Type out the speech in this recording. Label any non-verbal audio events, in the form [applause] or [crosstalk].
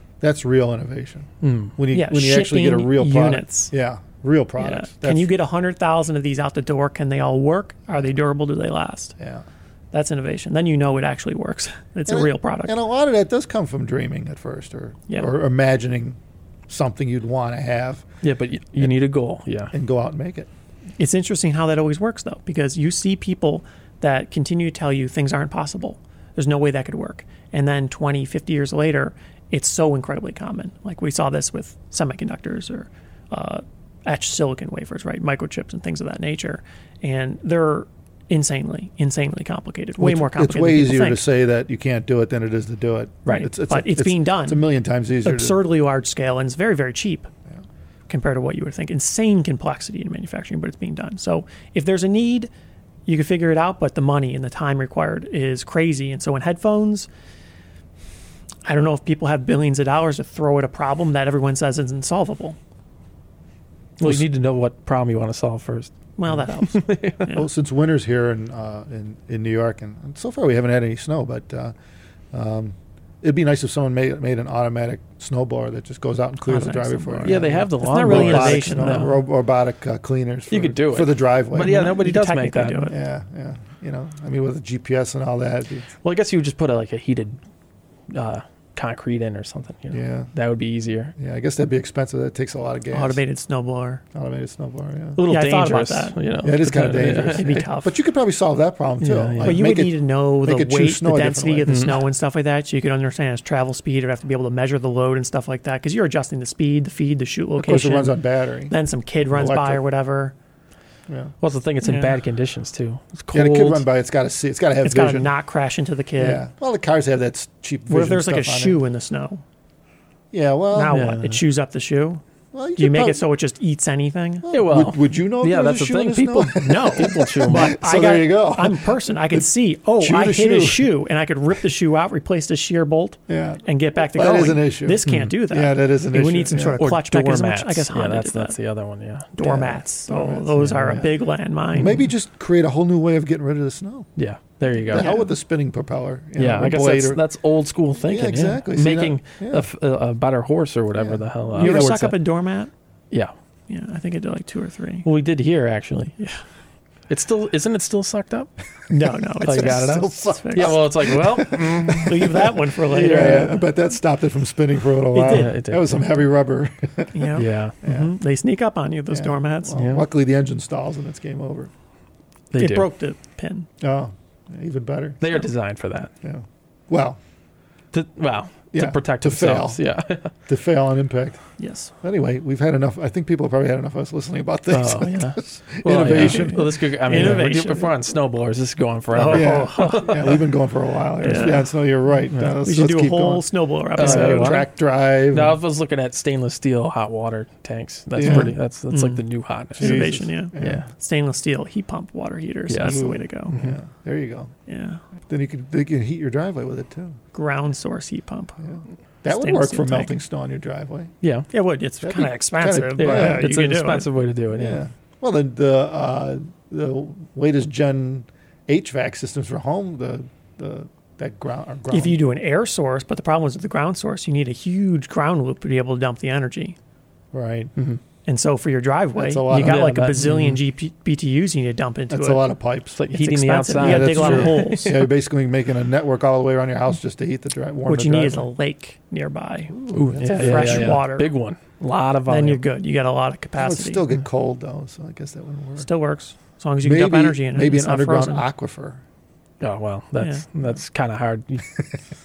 That's real innovation. When you Hmm. Yeah, when you actually get a shipping real product. units. Yeah, real Yeah. products. Can That's- you get 100,000 of these out the door? Can they all work? Are they durable? Do they last? Yeah. That's innovation. Then you know it actually works. [laughs] It's a And- real product. And a lot of that does come from dreaming at first, or Yeah. or imagining something you'd want to have Yeah, but you, you need a goal. Yeah. and go out and make it. It's interesting how that always works, though, because you see people that continue to tell you things aren't possible. There's no way that could work. And then 20, 50 years later, it's so incredibly common. Like we saw this with semiconductors or uh, etched silicon wafers, right? Microchips and things of that nature. And they're insanely, insanely complicated. Way It's- more It's complicated. way than people easier to think. say that you can't do it than it is to do it. Right. But it's being done. It's a million times easier. absurdly large scale and it's very very cheap compared to what you would think insane complexity in manufacturing but it's being done so if there's a need you can figure it out but the money and the time required is crazy and so in headphones i don't know if people have billions of dollars to throw at a problem that everyone says is insolvable Well, you need to know what problem you want to solve first. well that [laughs] helps To, well, [laughs] since winter's here in uh, in in New York, and, and so far we haven't had any snow, but. Uh, um, It'd be nice if someone made made an automatic snowblower that just goes out and clears the Automatic driveway for snowblower. you. Yeah, they have the lawn. not really mowers. robotic, innovation, snow- though. ro- robotic uh, cleaners. For, You could do it. for the driveway. But yeah, nobody You can does make that. technically do it. yeah, yeah. You know, I mean, with the GPS and all that, it- Well, I guess you would just put a, like a heated uh, concrete in or something. You know? Yeah. That would be easier. yeah, I guess that'd be expensive. That takes a lot of gas. automated snowblower Automated snowblower, yeah. A little Yeah, I thought about dangerous. that. You know, [laughs] Yeah, it is kind of Yeah. dangerous. [laughs] It'd be tough. But you could probably solve that problem too. Yeah, yeah. Like, but you make would it- need to know the make it choose weight, snow the a different density way. of the Mm-hmm. snow and stuff like that, so you could understand its travel speed, or have to be able to measure the load and stuff like that, because you're adjusting the speed, the feed, the shoot Of course, location. it runs on battery. then some kid runs by Electric. or whatever. Yeah, Well, that's the thing. It's in Yeah. bad conditions too. It's yeah cold. the kid run by. It's got to see. It's got to have It's got to vision. not crash into the kid. yeah. Well, the cars have that s- cheap vision. What if there's like a stuff on it. shoe in the snow? Yeah. Well, Now yeah. what? It chews up the shoe. well, Do you could make prob- it so it just [laughs] eats anything? Yeah, well, would, would you know? If yeah, there was that's a the shoe in thing. snow? people, [laughs] [laughs] no, people chew 'em up. So there you go. I'm a person. [laughs] I can see. Oh, Chew I the hit a shoe. shoe, and I could rip the shoe out, replace the shear bolt, Yeah. and get back to That going. is an issue. This can't do that. Yeah, that is an We issue, need some yeah. sort of Hmm. Or clutch mechanism. which doormats. I guess yeah, Honda that's did that. that's the other one. Yeah, doormats. oh, doormats, those yeah, are yeah. a big landmine. [laughs] Maybe just create a whole new way of getting rid of the snow. yeah. There you go. The hell with the spinning propeller? you know, Yeah, or I guess blade that's, [laughs] or- that's old school thinking. exactly. See, Making that- a f- a, a better horse or whatever Yeah. the hell. uh, you I ever forget suck up a what's doormat? that. Yeah. Yeah, I think I did like two or three. Well, we did here actually. Yeah. It's still isn't it still sucked up? No, no, Oh, you got it still out. sucked fixed. Yeah. Well, it's like well, [laughs] mm, leave that one for later. yeah, yeah, I bet that stopped it from spinning for a little while. did. It did. That was some heavy rubber. You know? yeah. Mhm. They sneak up on you those Yeah. doormats. Well, Yeah. Luckily, the engine stalls and it's game over. They it do. broke the pin. Oh, even better. They are designed for that. Yeah. Well, To, wow. Yeah, To protect to fail. themselves. Yeah. [laughs] to fail on impact. Yes. Anyway, we've had enough. I think people have probably had enough of us listening about this. [laughs] [laughs] Oh, yeah. Well, Innovation. yeah. Well, this could. I mean, we're doing- Innovation. if we're on snowblowers. This is going forever. Oh. Yeah. yeah, we've been going for a while. here. Yeah, Yeah. so you're right. Now let's, we should let's do a keep going. whole snowblower Uh, episode. what? track drive. No, I was looking at stainless steel hot water tanks. That's Yeah. pretty. That's that's like Mm. the new hotness. Jesus. Innovation, yeah. Yeah. Stainless steel heat pump water heaters. Yeah. That's the Ooh. way to go. Yeah, there you go. Yeah. Then you could they can heat your driveway with it too. Ground source heat pump. Yeah. That would Stainless work steel for tank. melting snow on your driveway. Yeah. Yeah, it would. It's That'd kind be of expensive, kinda- but Yeah, Yeah, you it's an could do it. expensive way to do it. Yeah. Yeah. Well, then the uh, the latest gen HVAC systems for home the the that ground, or ground If you do an air source, but the problem is with the ground source, you need a huge ground loop to be able to dump the energy. right Mm-hmm. And so for your driveway, That's you a lot of- mm-hmm. got Yeah, like a that- bazillion GP, BTUs you need to dump into that's it. a lot of pipes. It's like It's heating expensive. the You outside. gotta that's dig a lot of true. [laughs] holes. yeah, you're basically making a network all the way around your house just to heat the drive. Warm what the you need is a driveway. lake nearby. Ooh, That's yeah, a yeah, fresh yeah, yeah. water. Big one. A lot of volume. Then you're good. You got a lot of It would capacity. still get cold though, so I guess that wouldn't work. Still works as long as you can dump energy in it. maybe It's an not underground frozen. aquifer, Oh well, that's that's kind of hard. [laughs] You-